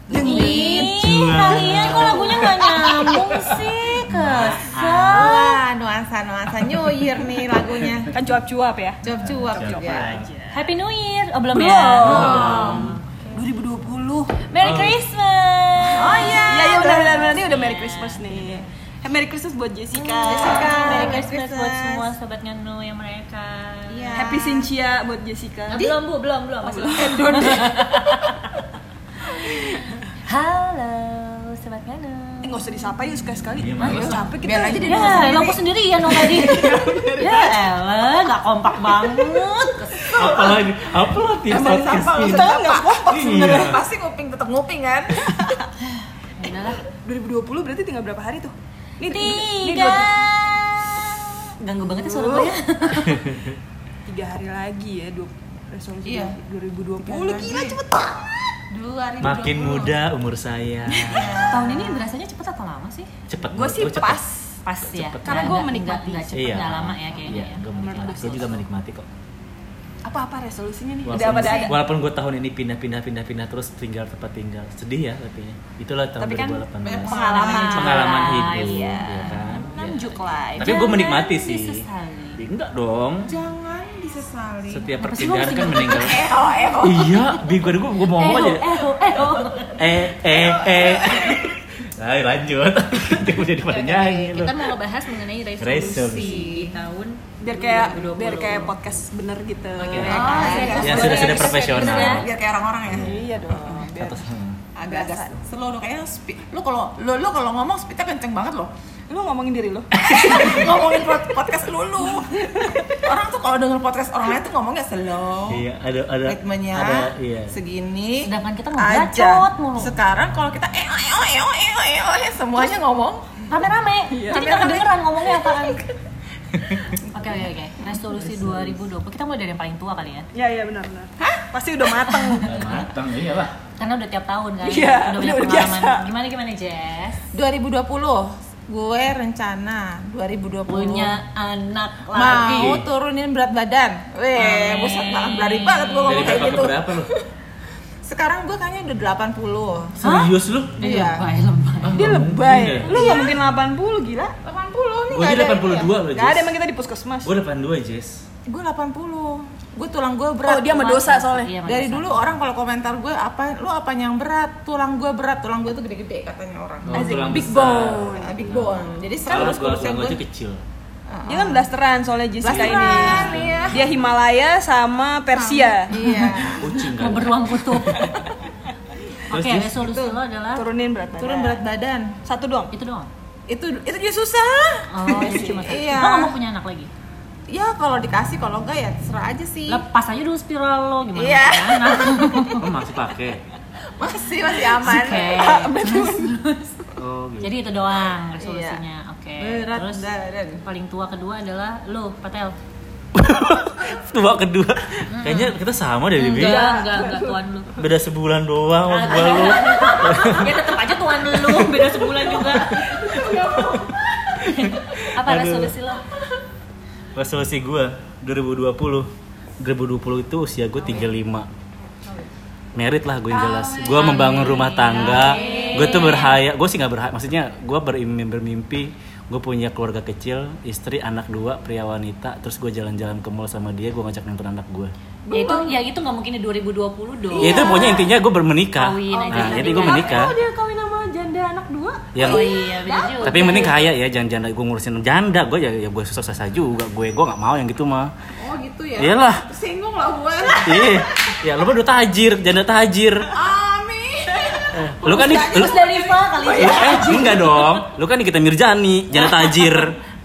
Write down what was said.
Ih, kalian Iya, kok lagunya nggak nyambung sih? Kesel. Wah, nuansa nuansa New Year nih lagunya. Kan cuap-cuap ya. Cuap-cuap juga. Happy New Year. Oh, belum ya? Belum. 2020. Merry Christmas. Ya, Oh iya. Iya, iya udah benar ini udah Merry Christmas nih. Eh, Merry Christmas buat Iya, Jessica. Jessica. Merry Merry Christmas buat Christmas. semua sobat nganu yang mereka. Iya. Happy Cynthia buat Jessica. Ah, belum bu, belum belum. Masih Edon. Halo, sobat nganu. Eh, nggak usah disapa ya suka sekali. Iya, Ayo males. capek kita. Biar aja dia Ya, elah aku sendirian dong tadi. ya elah, gak kompak banget. apalagi apalagi Emang podcast disapa, ini kita kan nggak kompak sebenarnya. iya Pasti nguping tetap nguping kan? Udahlah. 2020 berarti tinggal berapa hari tuh? Ini ini Tiga. dua- Ganggu banget ya suara gue ya. tiga hari lagi ya dua resolusi Iya. 2020 gila cepet Dua ribu makin muda umur saya Tahun ini berasanya cepet atau lama sih? cepet Gue sih cepet. pas. Pas ya. Cepet. Karena gue Nggak- menikmati. Nggak nggak cepet, nggak lama ya kayaknya. iya ya. gue menikmati gue juga menikmati kok apa-apa resolusinya nih Walaupun, udah pada ada walaupun gue tahun ini pindah-pindah pindah-pindah terus tinggal tempat tinggal sedih ya tapi itulah tahun Tapi kan 2018 pengalaman. pengalaman hidup Iya. ya kan Namjuk live. tapi gue Jangan menikmati sih disesali. enggak dong Jangan disesali. setiap Apa sih lu perpindahan kan mesti- meninggal Oh, eh, oh. iya bingung gue gue mau ngomong Eh, aja oh, eh, oh, eh, oh. eh eh eh Ayo lanjut kan Jangan jadi pada nyanyi lu Kita mau ngebahas mengenai resolusi Resolusi. di tahun biar kayak 2020. biar kayak podcast bener gitu Oh, Ya kan? serius. Yang sudah-sudah Serius, profesional. ya. Biar kayak orang-orang ya. iya dong biar Atas hmm. Agak-agak slow lu kayaknya speed. Lu kalau lu lu kalau ngomong speednya kenceng banget loh. lu ngomongin diri lu ngomongin pod- podcast lu lu. Orang tuh kalau denger podcast orang lain tuh ngomongnya slow. Iya ada ada ritmenya ada iya segini Sedangkan kita ngebacot aja mulu. sekarang kalau kita eo eo eo eo eo eo, semuanya ngomong rame-rame Iya. jadi nggak kedengeran ngomongnya apaan oke oke oke resolusi 2020 kita mulai dari yang paling tua kali ya ya ya benar benar pasti udah mateng Udah matang iya iyalah karena udah tiap tahun kan Iya, udah punya udah pengalaman biasa. gimana gimana Jess 2020 gue rencana 2020 punya anak lagi mau turunin berat badan Amin. weh buset banget berani banget gue dari ngomong berapa kayak ke gitu berapa lu sekarang gue kayaknya udah 80 serius lu Eh, Iya. lebay lebay Ah, dia nggak lebay mungkin deh. lu nggak mungkin 80 gila 80 nih Gua aja 82 loh nggak ada emang Jess kita di puskesmas Gue 82 Jess ya? gue 80 gue tulang gue berat Oh, dia sama dosa soalnya. Iya, sama dari dosa. dulu orang kalau komentar gue apa lu apa yang berat tulang gue berat tulang gue tuh gede-gede katanya orang Oh, tulang big besar. bone Nah, big bone jadi Kalau sekarang gue kurus tulang yang gue aja gue kecil dia kan blasteran soalnya Jessica Blasteran, ini iya. dia Himalaya sama Persia iya Kucing mau kan beruang kutub Terus, oke Jess? resolusi lo adalah turunin berat badan turun berat badan satu doang itu doang itu itu dia susah oh itu cuma satu Iya. lo nggak mau punya anak lagi ya kalau dikasih kalau enggak ya terserah aja sih lepas aja dulu spiral lo gimana Iya. punya anak Oh masih pakai masih masih aman oke Oh gitu Jadi itu doang resolusinya. Iya. Oke. berat Terus badan paling tua kedua adalah lo, Patel. Tua kedua Kayaknya kita sama deh Bibi Enggak, enggak, enggak tuan lu. Beda sebulan doang sama Iya. Oh, gua lu ya tetap aja tuan lu, beda sebulan juga. Apa Aduh. resolusi lo? Resolusi gue 2020 2020 itu usia gue 35 Merit lah gue yang jelas Gue membangun rumah tangga Gue tuh berhaya Gue sih gak berhaya Maksudnya gue bermimpi Gue punya keluarga kecil Istri, anak dua, pria wanita Terus gue jalan-jalan ke mall sama dia Gue ngajak nonton anak gue Ya itu ya itu nggak mungkin di 2020 dong. Ya itu pokoknya intinya gue bermenikah Kawin aja. Nah, Jadi gue menikah Oh, dia kawin sama janda anak dua yang Oh iya, bener juga. Ya. tapi yang penting kaya ya jangan janda gue ngurusin janda gue ya, ya gue susah susah juga gue gue nggak mau yang gitu mah oh gitu ya iyalah singgung lah gue Iya, ya lu mah udah tajir, janda tajir. amin Eh, Lu kan nih, lu, Terus dari Riva kali ini. eh enggak dong. Lu kan kita Mirjani, janda tajir.